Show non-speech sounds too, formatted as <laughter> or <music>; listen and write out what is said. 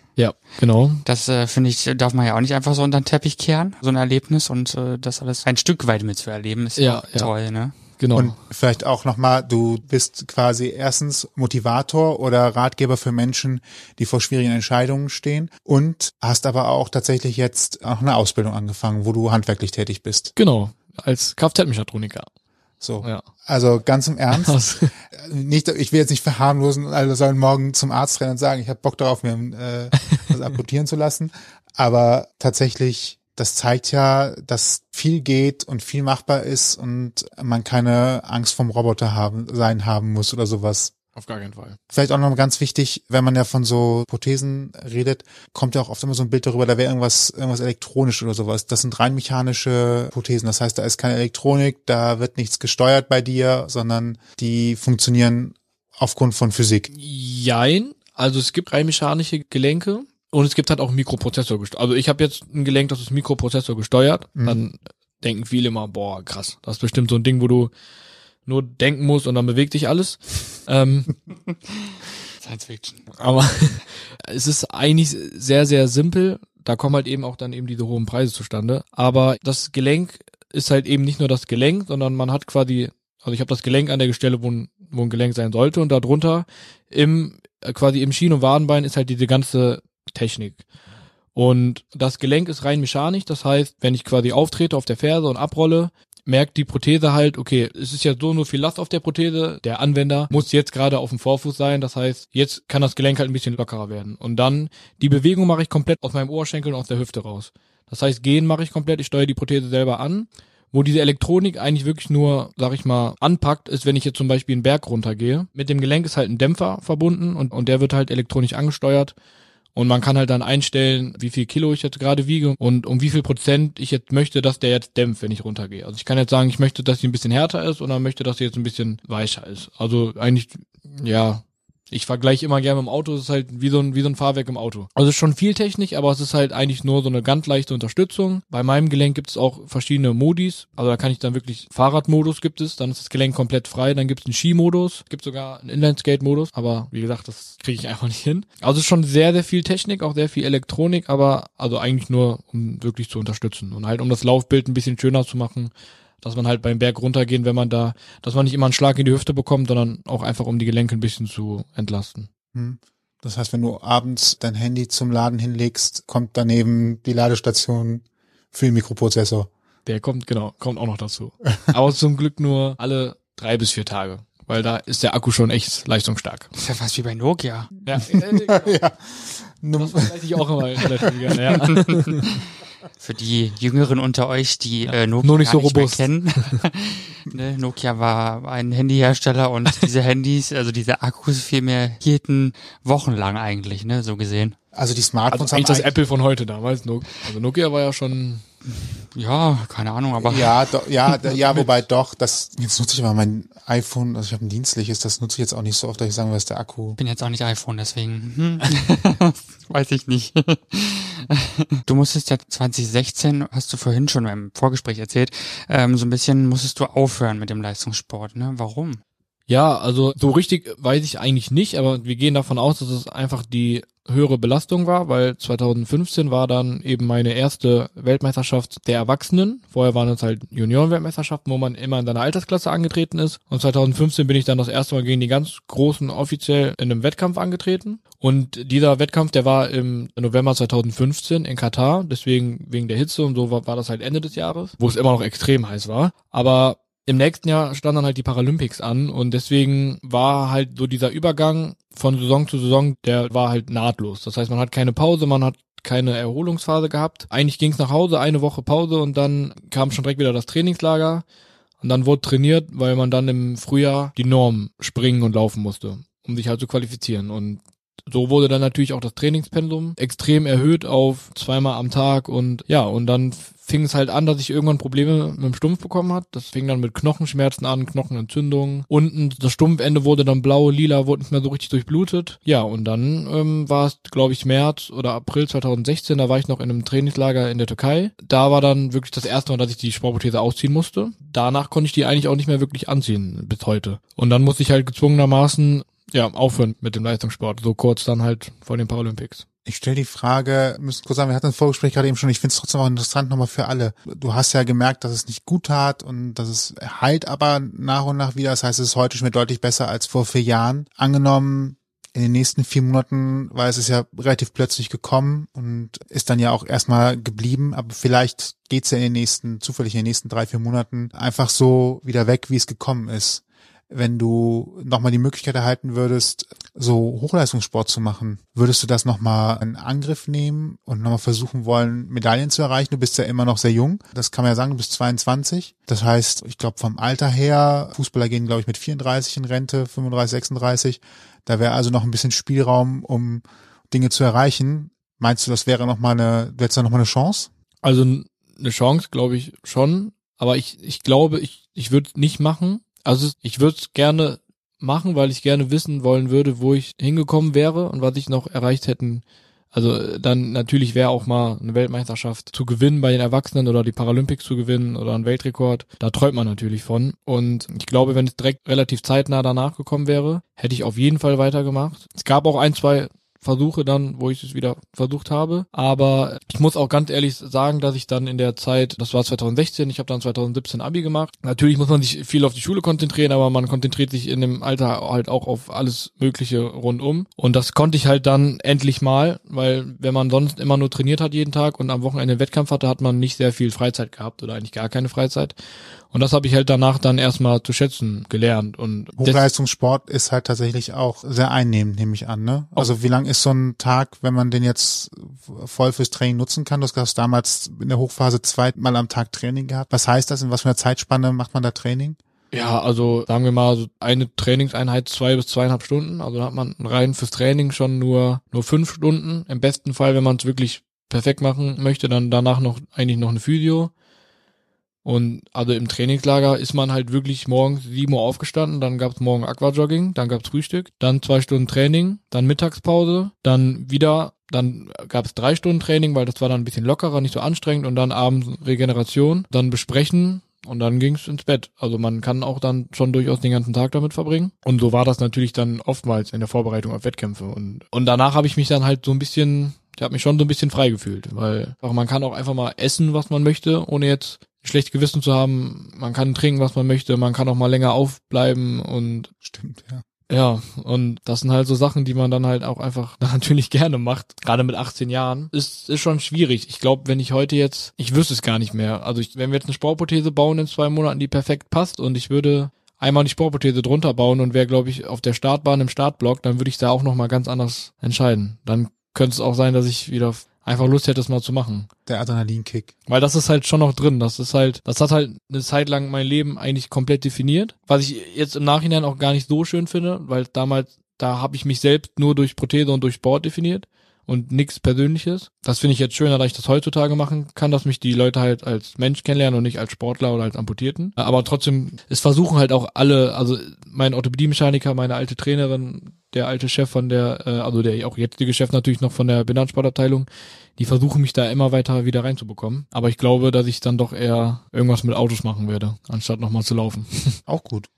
Ja, genau. Das äh, finde ich, darf man ja auch nicht einfach so unter den Teppich kehren, so ein Erlebnis und äh, das alles ein Stück weit mitzuerleben, ist Ja, ja. toll, ne? Genau. Und vielleicht auch nochmal, du bist quasi erstens Motivator oder Ratgeber für Menschen, die vor schwierigen Entscheidungen stehen und hast aber auch tatsächlich jetzt auch eine Ausbildung angefangen, wo du handwerklich tätig bist. genau. Als Kfz-Mechatroniker. So. Ja. Also ganz im Ernst. Das, <laughs> nicht, ich will jetzt nicht verharmlosen, alle sollen morgen zum Arzt rennen und sagen, ich habe Bock darauf, mir äh, was <laughs> amputieren zu lassen. Aber tatsächlich, das zeigt ja, dass viel geht und viel machbar ist und man keine Angst vom Roboter haben, sein haben muss oder sowas. Auf gar keinen Fall. Vielleicht auch noch ganz wichtig, wenn man ja von so Prothesen redet, kommt ja auch oft immer so ein Bild darüber, da wäre irgendwas, irgendwas elektronisch oder sowas. Das sind rein mechanische Prothesen. Das heißt, da ist keine Elektronik, da wird nichts gesteuert bei dir, sondern die funktionieren aufgrund von Physik. Jein. Also es gibt rein mechanische Gelenke und es gibt halt auch Mikroprozessor gesteuert. Also ich habe jetzt ein Gelenk, das ist Mikroprozessor gesteuert. Mhm. Dann denken viele immer, boah, krass, das ist bestimmt so ein Ding, wo du nur denken musst und dann bewegt sich alles. ähm, <laughs> Science Fiction. aber <laughs> es ist eigentlich sehr, sehr simpel. Da kommen halt eben auch dann eben diese hohen Preise zustande. Aber das Gelenk ist halt eben nicht nur das Gelenk, sondern man hat quasi, also ich habe das Gelenk an der Stelle, wo ein, wo ein Gelenk sein sollte und darunter im äh, quasi im Schien- und Wadenbein ist halt diese ganze Technik. Und das Gelenk ist rein mechanisch, das heißt, wenn ich quasi auftrete auf der Ferse und abrolle, merkt die Prothese halt, okay, es ist ja so nur viel Last auf der Prothese, der Anwender muss jetzt gerade auf dem Vorfuß sein, das heißt, jetzt kann das Gelenk halt ein bisschen lockerer werden. Und dann, die Bewegung mache ich komplett aus meinem Oberschenkel und aus der Hüfte raus. Das heißt, gehen mache ich komplett, ich steuere die Prothese selber an. Wo diese Elektronik eigentlich wirklich nur, sag ich mal, anpackt, ist, wenn ich jetzt zum Beispiel einen Berg runtergehe. Mit dem Gelenk ist halt ein Dämpfer verbunden und, und der wird halt elektronisch angesteuert. Und man kann halt dann einstellen, wie viel Kilo ich jetzt gerade wiege und um wie viel Prozent ich jetzt möchte, dass der jetzt dämpft, wenn ich runtergehe. Also ich kann jetzt sagen, ich möchte, dass sie ein bisschen härter ist oder möchte, dass sie jetzt ein bisschen weicher ist. Also eigentlich, ja, ich vergleiche immer gerne mit dem Auto, es ist halt wie so ein, wie so ein Fahrwerk im Auto. Also es ist schon viel Technik, aber es ist halt eigentlich nur so eine ganz leichte Unterstützung. Bei meinem Gelenk gibt es auch verschiedene Modis. Also da kann ich dann wirklich Fahrradmodus gibt es, dann ist das Gelenk komplett frei, dann gibt es einen Skimodus, gibt sogar einen Inline-Skate-Modus, aber wie gesagt, das kriege ich einfach nicht hin. Also es ist schon sehr, sehr viel Technik, auch sehr viel Elektronik, aber also eigentlich nur, um wirklich zu unterstützen und halt um das Laufbild ein bisschen schöner zu machen dass man halt beim Berg runtergehen, wenn man da, dass man nicht immer einen Schlag in die Hüfte bekommt, sondern auch einfach um die Gelenke ein bisschen zu entlasten. Hm. Das heißt, wenn du abends dein Handy zum Laden hinlegst, kommt daneben die Ladestation für den Mikroprozessor. Der kommt, genau, kommt auch noch dazu. <laughs> Aber zum Glück nur alle drei bis vier Tage. Weil da ist der Akku schon echt leistungsstark. Das ist ja fast wie bei Nokia. Ja, <laughs> ja. Das weiß ich auch immer relativ gerne, ja. <laughs> Für die Jüngeren unter euch, die äh, Nokia Nur nicht so mehr robust. kennen. <laughs> ne, Nokia war ein Handyhersteller und <laughs> diese Handys, also diese Akkus vielmehr hielten wochenlang eigentlich, ne, so gesehen. Also die Also Smartphones eigentlich das haben Apple von heute damals. Also Nokia war ja schon, Ja, keine Ahnung, aber Ja, do, ja, <laughs> ja, wobei doch, das, jetzt nutze ich aber mein iPhone, also ich habe ein dienstliches, das nutze ich jetzt auch nicht so oft, dass ich sagen will, ist der Akku. bin jetzt auch nicht iPhone, deswegen hm. <laughs> <laughs> weiß ich nicht. du musstest ja 2016, hast du vorhin schon im Vorgespräch erzählt, ähm, so ein bisschen musstest du aufhören mit dem Leistungssport, ne? Warum? ja, also so richtig weiß ich eigentlich nicht, aber wir gehen davon aus, dass es einfach die höhere Belastung war, weil 2015 war dann eben meine erste Weltmeisterschaft der Erwachsenen. Vorher waren es halt Junioren-Weltmeisterschaften, wo man immer in seiner Altersklasse angetreten ist. Und 2015 bin ich dann das erste Mal gegen die ganz Großen offiziell in einem Wettkampf angetreten. Und dieser Wettkampf, der war im November 2015 in Katar, deswegen wegen der Hitze und so war, war das halt Ende des Jahres, wo es immer noch extrem heiß war. Aber im nächsten Jahr standen dann halt die Paralympics an und deswegen war halt so dieser Übergang von Saison zu Saison, der war halt nahtlos. Das heißt, man hat keine Pause, man hat keine Erholungsphase gehabt. Eigentlich ging's nach Hause, eine Woche Pause und dann kam schon direkt wieder das Trainingslager und dann wurde trainiert, weil man dann im Frühjahr die Norm springen und laufen musste, um sich halt zu qualifizieren. Und so wurde dann natürlich auch das Trainingspensum extrem erhöht auf zweimal am Tag und ja, und dann fing es halt an, dass ich irgendwann Probleme mit dem Stumpf bekommen hat. Das fing dann mit Knochenschmerzen an, Knochenentzündungen. Unten das Stumpfende wurde dann blau, lila, wurde nicht mehr so richtig durchblutet. Ja, und dann ähm, war es, glaube ich, März oder April 2016, da war ich noch in einem Trainingslager in der Türkei. Da war dann wirklich das erste Mal, dass ich die Sportprothese ausziehen musste. Danach konnte ich die eigentlich auch nicht mehr wirklich anziehen bis heute. Und dann musste ich halt gezwungenermaßen ja, aufhören mit dem Leistungssport, so kurz dann halt vor den Paralympics. Ich stelle die Frage, müssen kurz sagen, wir hatten ein Vorgespräch gerade eben schon, ich finde es trotzdem auch interessant nochmal für alle. Du hast ja gemerkt, dass es nicht gut tat und dass es heilt aber nach und nach wieder. Das heißt, es ist heute schon mehr deutlich besser als vor vier Jahren. Angenommen, in den nächsten vier Monaten, weil es ist ja relativ plötzlich gekommen und ist dann ja auch erstmal geblieben, aber vielleicht geht's ja in den nächsten, zufällig in den nächsten drei, vier Monaten einfach so wieder weg, wie es gekommen ist wenn du nochmal die Möglichkeit erhalten würdest, so Hochleistungssport zu machen, würdest du das nochmal in Angriff nehmen und nochmal versuchen wollen, Medaillen zu erreichen? Du bist ja immer noch sehr jung. Das kann man ja sagen, du bist 22. Das heißt, ich glaube vom Alter her, Fußballer gehen, glaube ich, mit 34 in Rente, 35, 36. Da wäre also noch ein bisschen Spielraum, um Dinge zu erreichen. Meinst du, das wäre nochmal eine, wäre da nochmal eine Chance? Also eine Chance, glaube ich, schon. Aber ich, ich glaube, ich, ich würde nicht machen, also ich würde gerne machen, weil ich gerne wissen wollen würde, wo ich hingekommen wäre und was ich noch erreicht hätten. Also dann natürlich wäre auch mal eine Weltmeisterschaft zu gewinnen bei den Erwachsenen oder die Paralympics zu gewinnen oder ein Weltrekord. Da träumt man natürlich von. Und ich glaube, wenn es direkt relativ zeitnah danach gekommen wäre, hätte ich auf jeden Fall weitergemacht. Es gab auch ein, zwei Versuche dann, wo ich es wieder versucht habe. Aber ich muss auch ganz ehrlich sagen, dass ich dann in der Zeit, das war 2016, ich habe dann 2017 Abi gemacht. Natürlich muss man sich viel auf die Schule konzentrieren, aber man konzentriert sich in dem Alter halt auch auf alles Mögliche rundum. Und das konnte ich halt dann endlich mal, weil wenn man sonst immer nur trainiert hat jeden Tag und am Wochenende Wettkampf hatte, hat man nicht sehr viel Freizeit gehabt oder eigentlich gar keine Freizeit. Und das habe ich halt danach dann erstmal zu schätzen gelernt. Und Hochleistungssport ist halt tatsächlich auch sehr einnehmend, nehme ich an. Ne? Also wie lang ist so ein Tag, wenn man den jetzt voll fürs Training nutzen kann? Du hast damals in der Hochphase zweimal am Tag Training gehabt. Was heißt das? In was für einer Zeitspanne macht man da Training? Ja, also sagen wir mal, eine Trainingseinheit zwei bis zweieinhalb Stunden. Also da hat man rein fürs Training schon nur nur fünf Stunden. Im besten Fall, wenn man es wirklich perfekt machen möchte, dann danach noch eigentlich noch eine Physio. Und also im Trainingslager ist man halt wirklich morgens 7 Uhr aufgestanden, dann gab's morgen Aquajogging, dann gab's Frühstück, dann zwei Stunden Training, dann Mittagspause, dann wieder, dann gab's drei Stunden Training, weil das war dann ein bisschen lockerer, nicht so anstrengend und dann abends Regeneration, dann besprechen, und dann ging's ins Bett. Also man kann auch dann schon durchaus den ganzen Tag damit verbringen. Und so war das natürlich dann oftmals in der Vorbereitung auf Wettkämpfe. Und, und danach habe ich mich dann halt so ein bisschen, ich habe mich schon so ein bisschen frei gefühlt, weil man kann auch einfach mal essen, was man möchte, ohne jetzt schlecht Gewissen zu haben. Man kann trinken, was man möchte. Man kann auch mal länger aufbleiben und stimmt, ja. Ja, und das sind halt so Sachen, die man dann halt auch einfach <laughs> natürlich gerne macht. Gerade mit 18 Jahren. Ist, ist schon schwierig. Ich glaube, wenn ich heute jetzt, ich wüsste es gar nicht mehr. Also ich, wenn wir jetzt eine Sportprothese bauen in zwei Monaten, die perfekt passt und ich würde einmal die Sportprothese drunter bauen und wäre, glaube ich, auf der Startbahn im Startblock, dann würde ich da auch nochmal ganz anders entscheiden. Dann könnte es auch sein, dass ich wieder einfach Lust hätte, es mal zu machen. Der Adrenalinkick. Weil das ist halt schon noch drin. Das ist halt, das hat halt eine Zeit lang mein Leben eigentlich komplett definiert. Was ich jetzt im Nachhinein auch gar nicht so schön finde, weil damals, da habe ich mich selbst nur durch Prothese und durch Sport definiert und nichts Persönliches. Das finde ich jetzt schöner, dass ich das heutzutage machen kann, dass mich die Leute halt als Mensch kennenlernen und nicht als Sportler oder als Amputierten. Aber trotzdem, es versuchen halt auch alle, also mein Orthopädie-Mechaniker, meine alte Trainerin, der alte Chef von der, äh, also der auch jetzige Chef natürlich noch von der Behindertensportabteilung, die versuchen mich da immer weiter wieder reinzubekommen. Aber ich glaube, dass ich dann doch eher irgendwas mit Autos machen werde, anstatt nochmal zu laufen. <laughs> Auch gut.